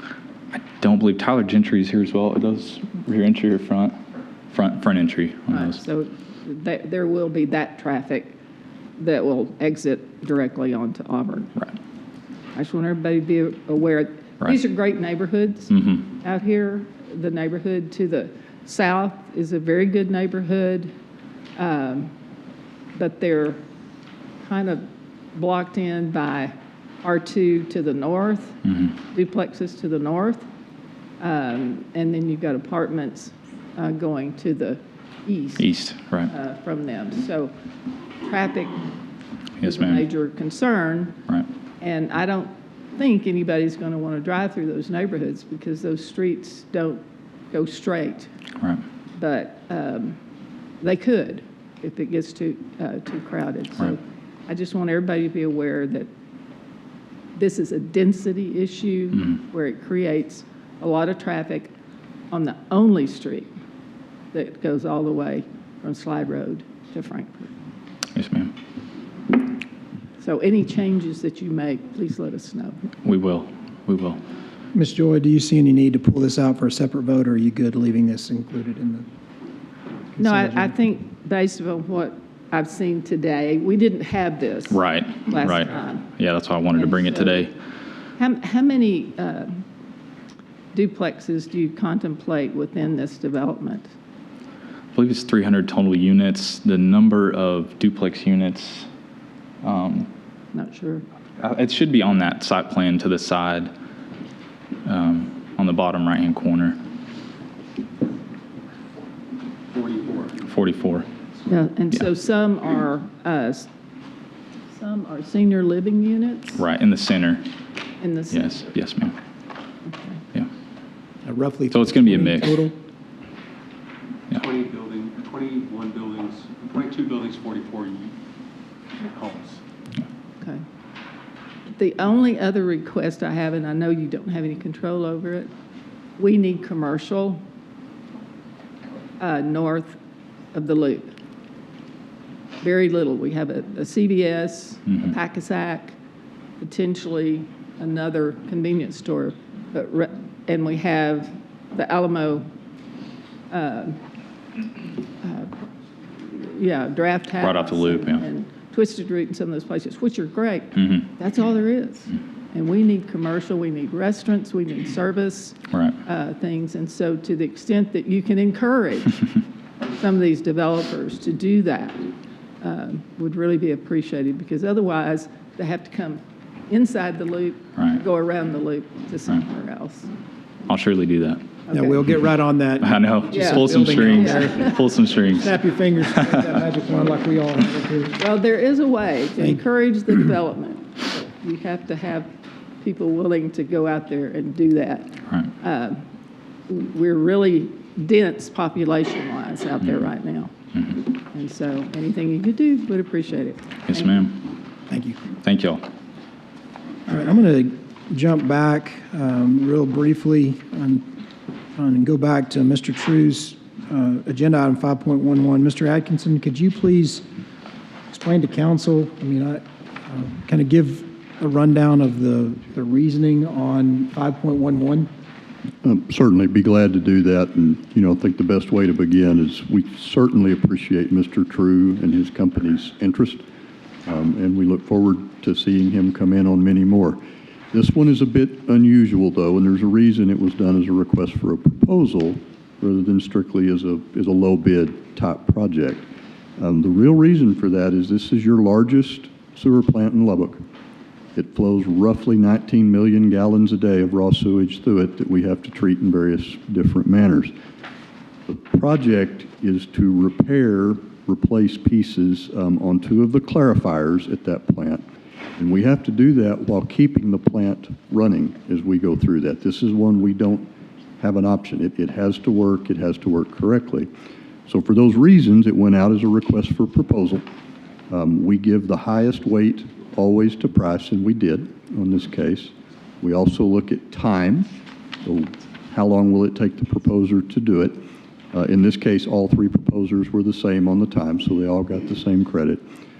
I don't believe Tyler Gentry is here as well. Are those rear entry or front? Front, front entry on Right, those. So there, there will be that traffic that will exit directly onto Auburn. Right. I just want everybody to be aware, Right. Mm-hmm. these are great neighborhoods out here. The neighborhood to the south is a very good neighborhood, um, but they're kind of blocked in by R2 to the north, Mm-hmm. duplexes to the north, um, and then you've got apartments uh, going to the east East, right. uh, from them. So traffic Yes, is a ma'am. major concern. Right. And I don't think anybody's going to want to drive through those neighborhoods because those streets don't go straight. Right. But um, they could if it gets too, uh, too crowded. So Right. I just want everybody to be aware that this is a density issue Mm-hmm. where it creates a lot of traffic on the only street that goes all the way from Slide Road to Frankfurt. Yes, ma'am. So any changes that you make, please let us know. We will. We will. Ms. Joy, do you see any need to pull this out for a separate vote, or are you good leaving this included in the? No, consent I, I agenda? think based on what I've seen today, we didn't have this. Right. Last right. time. Yeah, that's why I wanted to And bring it so- today. How, how many um, duplexes do you contemplate within this development? I believe it's 300 total units. The number of duplex units, um, Not sure. uh, it should be on that site plan to the side, um, on the bottom right hand corner. 44. 44. Yeah, And so some are, uh, s- some are senior living units Right, in the center. in the. city. Yes, yes, ma'am. Yeah, Uh, Roughly. So it's gonna be a 20 mix. Total? 20 building, 21 buildings, 22 buildings, 44 u- homes. Okay. The only other request I have, and I know you don't have any control over it, we need commercial uh, north of the loop. Very little. We have a a CVS, Mm-hmm. a Pack-a-Sack, potentially another convenience store. but re- And we have the Alamo, uh, uh, yeah, Draft House. Right off the Loop, yeah. And Twisted Root and some of those places, which are great. Mhm. That's all there is. Mm-hmm. And we need commercial, we need restaurants, we need service right, uh, things. And so to the extent that you can encourage some of these developers to do that um, would really be appreciated because otherwise they have to come inside the loop, Right. go around the loop to somewhere else. I'll surely do that. Yeah, Okay. we'll get right on that. I know, Yeah. pull some Building strings, out pull some strings. Snap your fingers, make that magic wand like we all have to. Well, there is a way to you. encourage the development. You have to have people willing to go out there and do that. Right, we're really dense population-wise out there right now. And so anything you could do, would appreciate it. yes, ma'am. Thank you. Thank y'all. All right, I'm going to jump back um, real briefly and, and go back to Mr. True's uh, agenda item 5.11. Mr. Atkinson, could you please explain to council, I mean, I kind of give a rundown of the, the reasoning on 5.11? Um, Certainly be glad to do that, and, you know, I think the best way to begin is we certainly appreciate Mr. True and his company's interest, um, and we look forward to seeing him come in on many more. This one is a bit unusual, though, and there's a reason it was done as a request for a proposal rather than strictly as a, as a low-bid type project. Um, The real reason for that is this is your largest sewer plant in Lubbock. It flows roughly 19 million gallons a day of raw sewage through it that we have to treat in various different manners. The project is to repair, replace pieces um, on two of the clarifiers at that plant. And we have to do that while keeping the plant running as we go through that. This is one we don't have an option. It, it has to work, it has to work correctly. So for those reasons, it went out as a request for proposal. Um, We give the highest weight always to price, and we did on this case. We also look at time, so how long will it take the proposer to do it? Uh, In this case, all three proposers were the same on the time, so they all got the same credit.